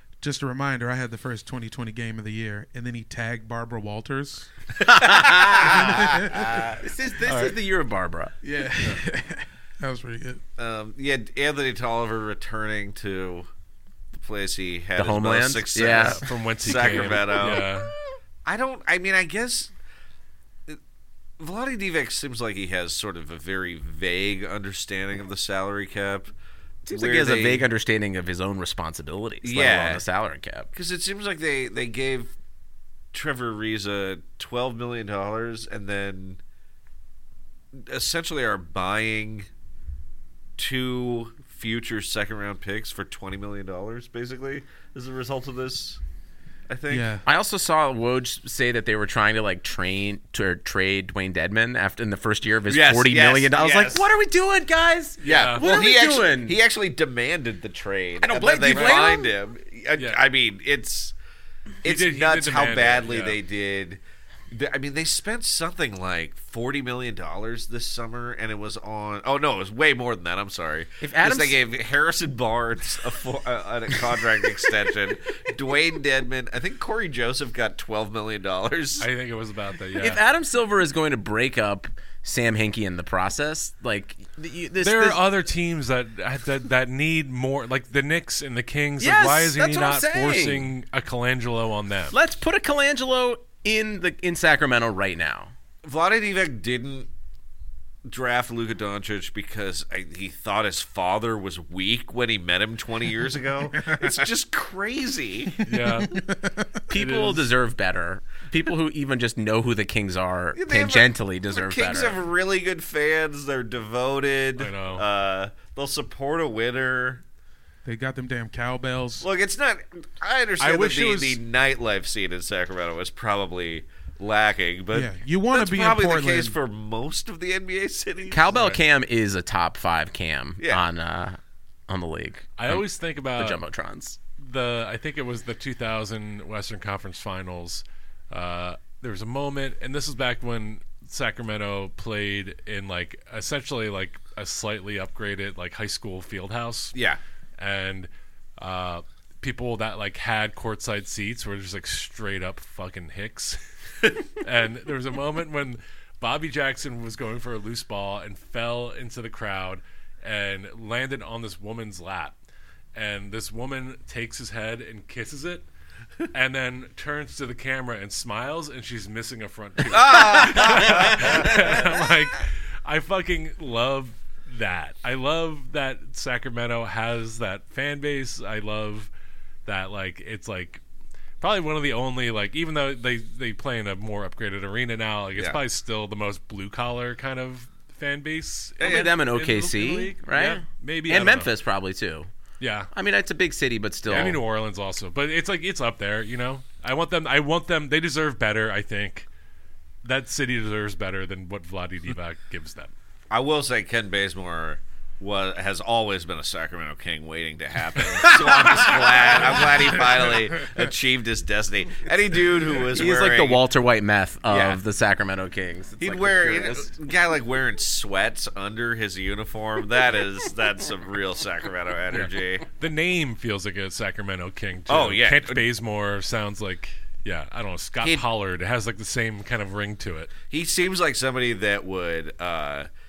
"Just a reminder, I had the first twenty twenty game of the year." And then he tagged Barbara Walters. This is this is the year of Barbara. Yeah, that was pretty good. um, yeah, Anthony Tolliver returning to the place he had The his most homeland? success. Yeah. from whence he Sacramento. came. Yeah. I don't. I mean, I guess it- Vlade Divac seems like he has sort of a very vague understanding of the salary cap. Seems like he has a vague understanding of his own responsibilities, let Yeah. alone the salary cap. because it seems like they they gave Trevor Ariza twelve million dollars and then essentially are buying two future second round picks for twenty million dollars. Basically, as a result of this. I think. Yeah. I also saw Woj say that they were trying to like train to or trade Dwayne Dedman after in the first year of his Yes, forty yes, million dollars. I was yes. like, what are we doing, guys? Yeah. what Well, are he we actually doing? he actually demanded the trade. I don't and blame- then they do you blame fined him. I, Yeah. I mean, it's it's did- he nuts did how demand it, badly yeah. they did. They- I mean, they spent something like forty million dollars this summer, and it was on. Oh no, it was way more than that. I'm sorry. If 'Cause Adams- they gave Harrison Barnes a, fo- a, a contract extension, Dwayne Dedman, I think Corey Joseph got twelve million dollars. I think it was about that. Yeah. If Adam Silver is going to break up Sam Hinkie in the process, like th- you- this, there this- are other teams that, that that need more, like the Knicks and the Kings. Yes, like why is he that's what I'm not saying. forcing a Colangelo on them? let's put a Colangelo in the in Sacramento right now. Vlade Divac didn't draft Luka Doncic because I, he thought his father was weak when he met him 20 years ago. it's just crazy. Yeah, People deserve better. People who even just know who the Kings are They have a- tangentially deserve The Kings better. have really good fans. They're devoted. I know. Uh, they'll support a winner. They got them damn cowbells. Look, it's not. I I understand that wish it the, was- the nightlife scene in Sacramento was probably lacking, but Yeah, you wanna that's be in probably the Portland. case for most of the NBA cities. Cowbell Cam is a top five cam Yeah. uh, on uh, on the league. I always think the about jumbotrons. the I think it was the 2000 Western Conference Finals. Uh, there was a moment, and this is back when Sacramento played in like essentially like a slightly upgraded like high school field house. Yeah. and uh, people that like had courtside seats were just like straight up fucking hicks. and there was a moment when Bobby Jackson was going for a loose ball and fell into the crowd and landed on this woman's lap. And this woman takes his head and kisses it. And then turns to the camera and smiles, and she's missing a front tooth. I'm like, I fucking love that. I love that Sacramento has that fan base. I love that like it's like probably one of the only like even though they they play in a more upgraded arena now, like it's Yeah. probably still the most blue collar kind of fan base. Only them in the- the OKC, league. right? Yeah, maybe I and don't know. Memphis probably too. Yeah. I mean, it's a big city, but still. I mean New Orleans also, but it's like it's up there, you know. I want them. I want them. They deserve better. I think that city deserves better than what Vladi Divac gives them. I will say Ken Bazemore was has always been a Sacramento King waiting to happen. so I'm just glad. I'm glad he finally achieved his destiny. Any dude who was he's like wearing, the Walter White meth of Yeah. the Sacramento Kings. It's He'd like wear the you know, purest. a guy like wearing sweats under his uniform. That is that's some real Sacramento energy. The name feels like a Sacramento King. Too. Oh, yeah. Kent Bazemore sounds like yeah. I don't know Scott He'd- Pollard has like the same kind of ring to it. He seems like somebody that would uh,